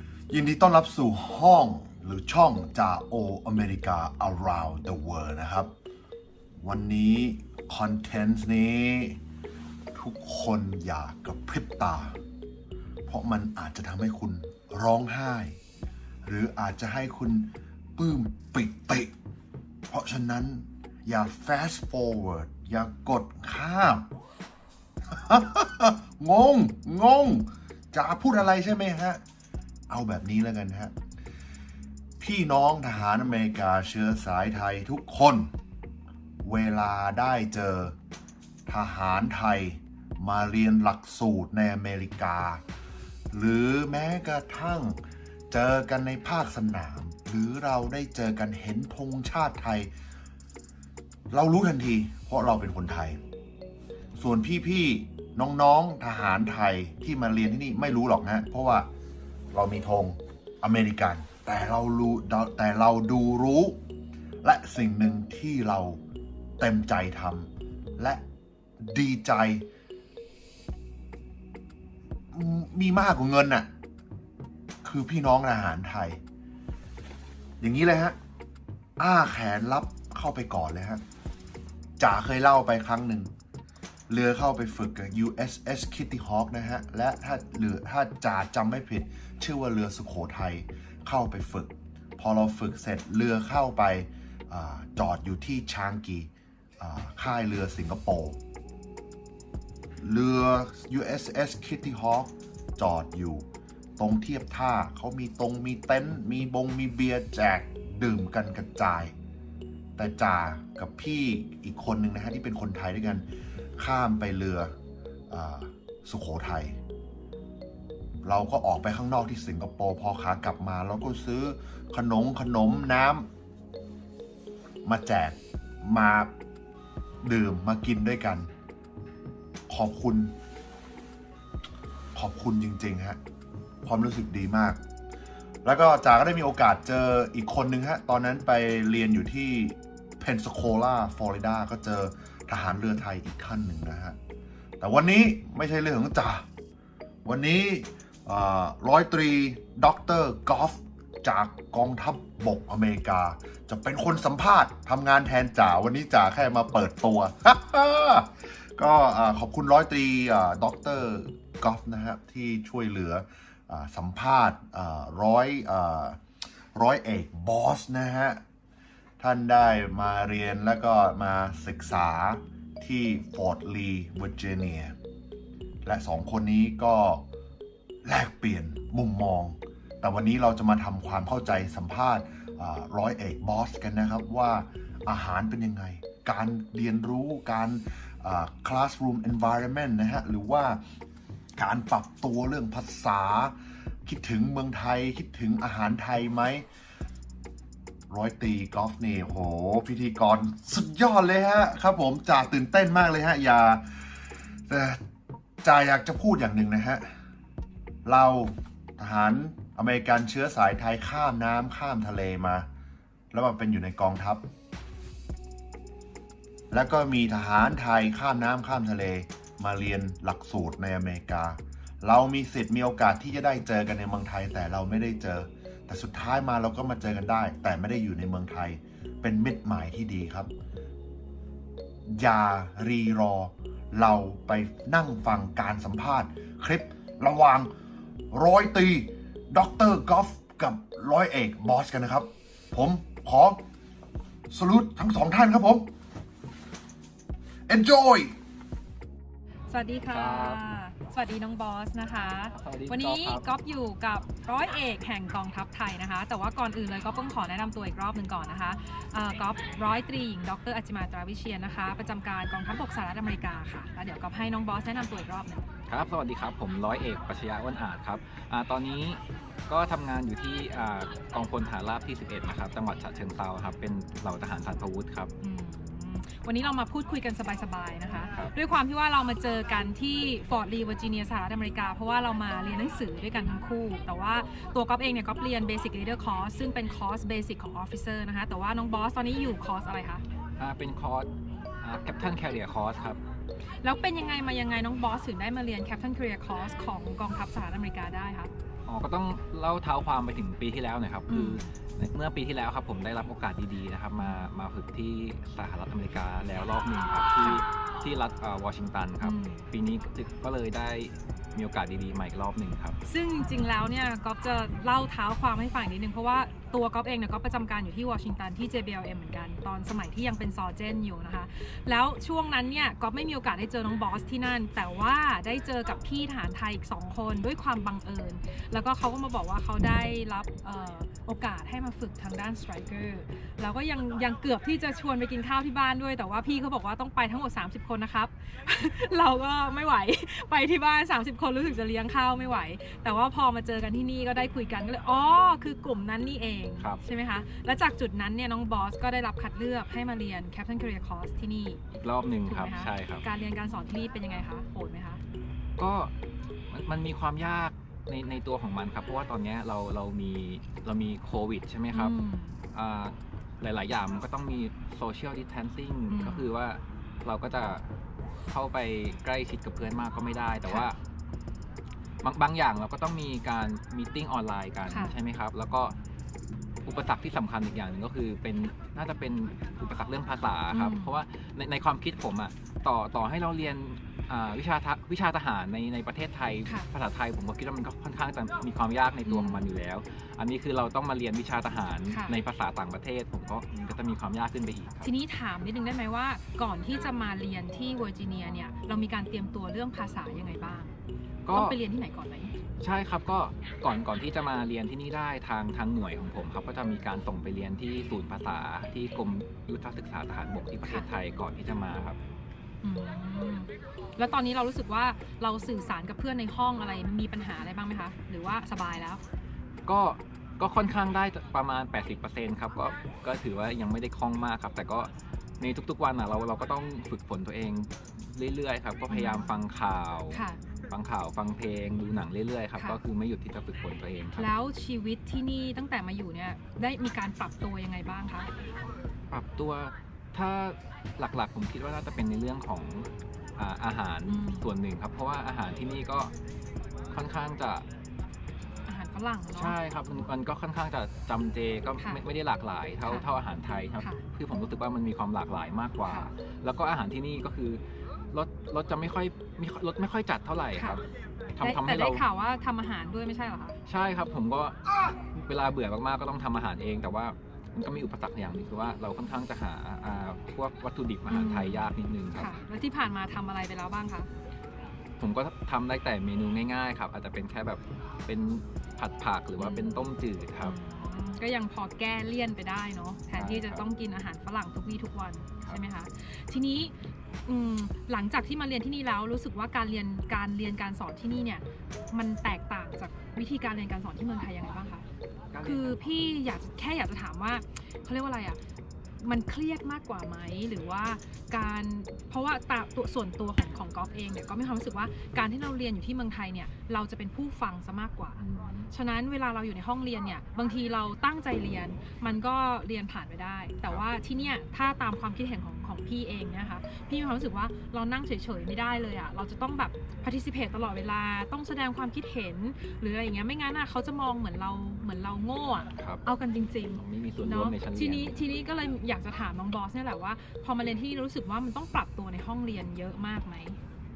ยินดีต้อนรับสู่ห้องหรือช่องจาโออเมริกา around the world นะครับ วันนี้คอนเทนต์นี้ ทุกคนอย่ากระพริบตา เพราะมันอาจจะทำให้คุณร้องไห้ หรืออาจจะให้คุณปลื้มปิติ เพราะฉะนั้นอย่า fast forward อย่ากดข้าม งง งงจะพูดอะไรใช่ไหมฮะ เอาแบบนี้แล้วกันฮะ พี่น้องทหารอเมริกาเชื้อสายไทยทุกคน เวลาได้เจอทหารไทยมาเรียนหลักสูตรในอเมริกา หรือแม้กระทั่งเจอกันในภาคสนาม หรือเราได้เจอกันเห็นธงชาติไทย เรารู้ทันที เพราะเราเป็นคนไทย ส่วนพี่ๆน้องๆทหารไทยที่มาเรียนที่นี่ไม่รู้หรอกนะเพราะว่าเรามีธงอเมริกัน แต่เรารู้แต่เราดูรู้ และสิ่งหนึ่งที่เราเต็มใจทำและดีใจมมีมากกว่าเงินน่ะ คือพี่น้องทหารไทย อย่างนี้เลยฮะ อ้าแขนรับเข้าไปก่อนเลยฮะจ๋าเคยเล่าไปครั้งหนึ่ง เรือเข้าไปฝึกกับ USS Kitty Hawk นะฮะ และถ้าเรือถ้าจ่าจำไม่ผิด ชื่อว่าเรือสุโขทัยเข้าไปฝึก พอเราฝึกเสร็จเรือเข้าไปอจอดอยู่ที่ชางกีอ่าค่ายเรือสิงคโปร์เรือ USS Kitty Hawk จอดอยู่ตรงเทียบท่าเขามีตรงมีเต็นท์มีบงมีเบียร์แจกดื่มกันกระจาย แต่จ่ากับพี่อีกคนหนึ่งนะฮะที่เป็นคนไทยด้วยกัน ข้ามไปเรืออสุขโขทัยเราก็ออกไปข้างนอกที่สิงคโปร์พอขากลับมา เราก็ซื้อขนมขนมน้ำมาแจกมาดื่มมากินด้วยกัน ขอบคุณ ขอบคุณจริง ๆ ฮะ ความรู้สึกดีมาก แล้วก็จ๋าก็ได้มีโอกาสเจออีกคนนึงฮะ ตอนนั้นไปเรียนอยู่ที่เพนซโคลาฟลอริดาก็เจอ ทหารเรือไทยอีกท่านหนึ่งนะฮะ แต่วันนี้ไม่ใช่เรื่องของจ่า วันนี้ร้อยตรีด็อกเตอร์กอฟจากกองทัพบบกอเมริกา จะเป็นคนสัมภาษณ์ทำงานแทนจ่าวันนี้จ่าแค่มาเปิดตัว ก็ขอบคุณร้อยตรีด็อกเตอร์กอฟนะฮะที่ช่วยเหลืออสัมภาษณ์ร้อยร้อยเอกบอสนะฮะ ท่านได้มาเรียนแล้วก็มาศึกษาที่ฟอร์ l ลีเวอร์จิเนียและสองคนนี้ก็แลกเปลี่ยนมุมมอง แต่วันนี้เราจะมาทำความเข้าใจสัมภาษณ์ร้อยเอกบอสกันนะครับ ว่าอาหารเป็นยังไง การเรียนรู้การอ่า classroom environment นะฮะ หรือว่าการปรับตัวเรื่องภาษา คิดถึงเมืองไทย คิดถึงอาหารไทยไหม ร้อยตีกอล์ฟนี่โห พิธีกรสุดยอดเลยฮะครับผมจ่าตื่นเต้นมากเลยฮะ อย่าแต่จ่าอยากจะพูดอย่างหนึ่งนะฮะ เราทหารอเมริกันเชื้อสายไทยข้ามน้ำข้ามทะเลมา แล้วมาเป็นอยู่ในกองทัพ แล้วก็มีทหารไทยข้ามน้ำข้ามทะเลมาเรียนหลักสูตรในอเมริกา เรามีสิทธิ์มีโอกาสที่จะได้เจอกันในเมืองไทยแต่เราไม่ได้เจอ แต่สุดท้ายมาเราก็มาเจอกันได้ แต่ไม่ได้อยู่ในเมืองไทย เป็นมิตรหมายที่ดีครับ อย่ารีรอ เราไปนั่งฟังการสัมภาษณ์ คลิประหว่างร้อยตีด็อกเตอร์กอล์ฟกับร้อยเอกบอสกันนะครับ ผมขอสรุปทั้งสองท่านครับผม enjoy สวัสดีค่ะครับ สวัสดีน้องบอสนะคะ สวัสดีวันนี้ครับ ก๊อฟอยู่กับร้อยเอกแห่งกองทัพไทยนะคะ แต่ว่าก่อนอื่นเลยก็ต้องขอแนะนำตัวอีกรอบหนึ่งก่อนนะคะเอ่อก๊อฟร้อยตรีหญิงดรอัจจิมาตราวิเชียนนะคะ ประจำการกองทัพบกสหรัฐอเมริกาค่ะ แล้วเดี๋ยวก๊อฟให้น้องบอสแนะนำตัวอีกรอบหนึ่งครับ สวัสดีครับ ผมร้อยเอกปรัชญาอ้วนอาจครับอาตอนนี้ก็ทำงานอยู่ที่อ่ากองพลฐานราบที่ 11 นะครับ จังหวัดฉะเชิงเทราครับ เป็นเหล่าทหารผ่านพวุธครับ อืม วันนี้เรามาพูดคุยกันสบายๆนะคะครับด้วยความที่ว่าเรามาเจอกันที่ฟอร์ดลีเวอร์จิเนียสหรัฐอเมริกา เพราะว่าเรามาเรียนหนังสือด้วยกันทั้งคู่ แต่ว่าตัวก๊อฟเองเนี่ยก๊อฟเรียน Basic Leader Course ซึ่งเป็นคอร์สเบสิกของ Officer นะคะ แต่ว่าน้องบอสตอนนี้อยู่คอร์สอะไรคะอ่าเป็นคอร์สแคปทันแคเรียคอร์สครับ แล้วเป็นยังไงมายังไงน้องบอสถึงได้มาเรียน Captain Career Course ของกองทัพสหรัฐอเมริกาได้คะ อ๋อก็ต้องเล่าเท้าความไปถึงปีที่แล้วหน่อยครับอืคือมเมื่อปีที่แล้วครับผมได้รับโอกาสดีๆนะครับ มามาฝึกที่สหรัฐอเมริกาแล้วรอบหนึ่งครับที่ที่รัฐเอ่อวอชิงตันครับอืมปีนี้ก็เลยได้มีโอกาสดีๆใหม่อีกรอบหนึ่งครับ ซึ่งจริงๆแล้วเนี่ยก๊อฟจะเล่าเท้าความให้ฟังนิดนึงเพราะว่า ตัวก๊อฟเองเนี่ยก๊อฟประจำการอยู่ที่วอชิงตันที่ JBLM เหมือนกัน ตอนสมัยที่ยังเป็นซอเจนอยู่นะคะ แล้วช่วงนั้นเนี่ยก๊อฟไม่มีโอกาสได้เจอน้องบอสที่นั่น แต่ว่าได้เจอกับพี่ทหารไทยอีก 2 คนด้วยความบังเอิญ แล้วก็เขาก็มาบอกว่าเขาได้รับออโอกาสให้มาฝึกทางด้านสไตรเกอร์แล้วก็ยังยังเกือบที่จะชวนไปกินข้าวที่บ้านด้วย แต่ว่าพี่เขาบอกว่าต้องไปทั้งหมด 30 คนนะครับ เราก็ไม่ไหวไปที่บ้าน 30 คนรู้สึกจะเลี้ยงข้าวไม่ไหว แต่ว่าพอมาเจอกันที่นี่ก็ได้คุยกันก็เลยอ๋อคือกลุ่มนั้นนี่เองครับ ใช่ไหมคะ และจากจุดนั้นเนี่ยน้องบอสก็ได้รับคัดเลือกให้มาเรียน Captain Career Course ที่นี่ อีกรอบหนึ่งถูกครับไหมคะ ใช่ครับ การเรียนการสอนที่นี่เป็นยังไงคะโหดไหมคะ ก็มันมันมีความยากในในตัวของมันครับ เพราะว่าตอนเนี้ยเราเรามีเรามีโควิดใช่ไหมครับอืม อ่าหลาย ๆ อย่างมันก็ต้องมีโซเชียลดิส a ทนซิ่งอืมก็คือว่าเราก็จะเข้าไปใกล้ชิดกับเพื่อนมากก็ไม่ได้ แต่ค่ะว่า บางบางอย่างเราก็ต้องมีการมีติ้งออนไลน์กันค่ะ ใช่ไหมครับ แล้วก็ อุปสรรคที่สำคัญอีกอย่างหนึ่งก็คือเป็นน่าจะเป็นอุปสรรคเรื่องภาษาครับอืมเพราะว่าในในความคิดผมอะต่อต่อให้เราเรียนอ่า วิชาทะวิชาทหารในในประเทศไทยค่ะภาษาไทยผมก็คิดว่ามันก็ค่อนข้างจะมีความยากในตัวอืมของมันอยู่แล้ว อันนี้คือเราต้องมาเรียนวิชาทหารค่ะในภาษาต่างประเทศ ผมก็มันก็จะมีความยากขึ้นไปอีกครับทีนี้ถามนิดนึงได้ไหมว่า ก่อนที่จะมาเรียนที่เวอร์จิเนียเนี่ยเรามีการเตรียมตัวเรื่องภาษายังไงบ้างก็ต้องไปเรียนที่ไหนก่อนไหมใช่ครับก็ก่อนก่อนที่จะมาเรียนที่นี่ได้ทางทางหน่วยของผมครับก็จะมีการส่งไปเรียนที่ศูนย์ภาษาที่กรมยุทธศึกษาทหารบกที่ประเทศไทยก่อนที่จะมาครับอืม แล้วตอนนี้เรารู้สึกว่าเราสื่อสารกับเพื่อนในห้องอะไรมีปัญหาอะไรบ้างไหมคะ หรือว่าสบายแล้ว ก็ก็ค่อนข้างได้ประมาณ 80%ครับก็ก็ถือว่ายังไม่ได้คล่องมากครับ แต่ก็ในทุกๆวันอะเราเราก็ต้องฝึกฝนตัวเองเรื่อยๆครับ ก็พยายามฟังข่าวค่ะ ฟังข่าวฟังเพลงดูหนังเรื่อยๆครับค่ะ ก็คือไม่หยุดที่จะฝึกฝนตัวเองครับแล้วชีวิตที่นี่ตั้งแต่มาอยู่เนี่ยได้มีการปรับตัวยังไงบ้างคะ ปรับตัว ถ้าหลักๆผมคิดว่าน่าจะเป็นในเรื่องของอาอาหารอืม ส่วนหนึ่งครับ เพราะว่าอาหารที่นี่ก็ค่อนข้างจะอาหารฝรั่งเนาะ ใช่ครับมันมันก็ค่อนข้างจะจำเจก็ค่ะไม่ไม่ได้หลากหลายเท่าค่ะเท่าอาหารไทยครับค่ะคือผมรู้สึกว่ามันมีความหลากหลายมากกว่า ค่ะแล้วก็อาหารที่นี่ก็คือรสรสจะไม่ค่อยมีรสไม่ค่อยจัดเท่าไหร่ครับได้ทำทำแต่ให้ได้เรา ข่าวว่าทำอาหารด้วยไม่ใช่เหรอคะ ใช่ครับผมก็เวลาเบื่อมากๆก็ต้องทำอาหารเอง แต่ว่ามัน ก็มีอุปสรรคอย่างหนึงคือว่าเราค่อนข้างจะหาอ่าพวกวัตถุดิบอาหารไทยยากนิดนึงครับ ค่ะ แล้วที่ผ่านมาทำอะไรไปแล้วบ้างคะ ผมก็ทำได้แต่เมนูง่ายๆครับ อาจจะเป็นแค่แบบเป็นผัดผักหรือว่าเป็นต้มจืดครับ อืมก็ยังพอแก้เลี่ยนไปได้เนาะแทนที่จะใช่ครับต้องกินอาหารฝรั่งทุกวี่ทุกวันครับใช่ไหมคะทีนี้อืมหลังจากที่มาเรียนที่นี่แล้วรู้สึกว่าการเรียนการเรียนการสอนที่นี่เนี่ยมันแตกต่างจากวิธีการเรียนการสอนที่เมืองไทยยังไงบ้างคะ คือพี่อยากแค่อยากจะถามว่าเขาเรียกว่าอะไรอะมันเครียดมากกว่าไหมหรือว่าการเพราะว่าตาตัวส่วนตัวของของกอล์ฟเองเนี่ยก็มีความรู้สึกว่าการที่เราเรียนอยู่ที่เมืองไทยเนี่ยเราจะเป็นผู้ฟังซะมากกว่าอืม ฉะนั้นเวลาเราอยู่ในห้องเรียนเนี่ยบางทีเราตั้งใจเรียน มันก็เรียนผ่านไปได้ แต่ว่าที่เนี่ยถ้าตามความคิดเห็นของของพี่เองเนี่ยค่ะพี่มีความรู้สึกว่าเรานั่งเฉยๆไม่ได้เลยอะ่ะเราจะต้องแบบ participate ตลอดเวลาต้องแสดงความคิดเห็น หรืออะไรอย่างเงี้ยไม่งั้นอะเขาจะมองเหมือนเราเหมือนเราโง่อะครับเอากันจริงๆ ไม่มีส่วนร่วเนาะมในชั้นเรียนทีนี้ทีนี้ก็เลยอยากจะถามน้องบอสเนี่ยแหละว่า พอมาเรียนที่นี่รู้สึกว่ามันต้องปรับตัวในห้องเรียนเยอะมากไหม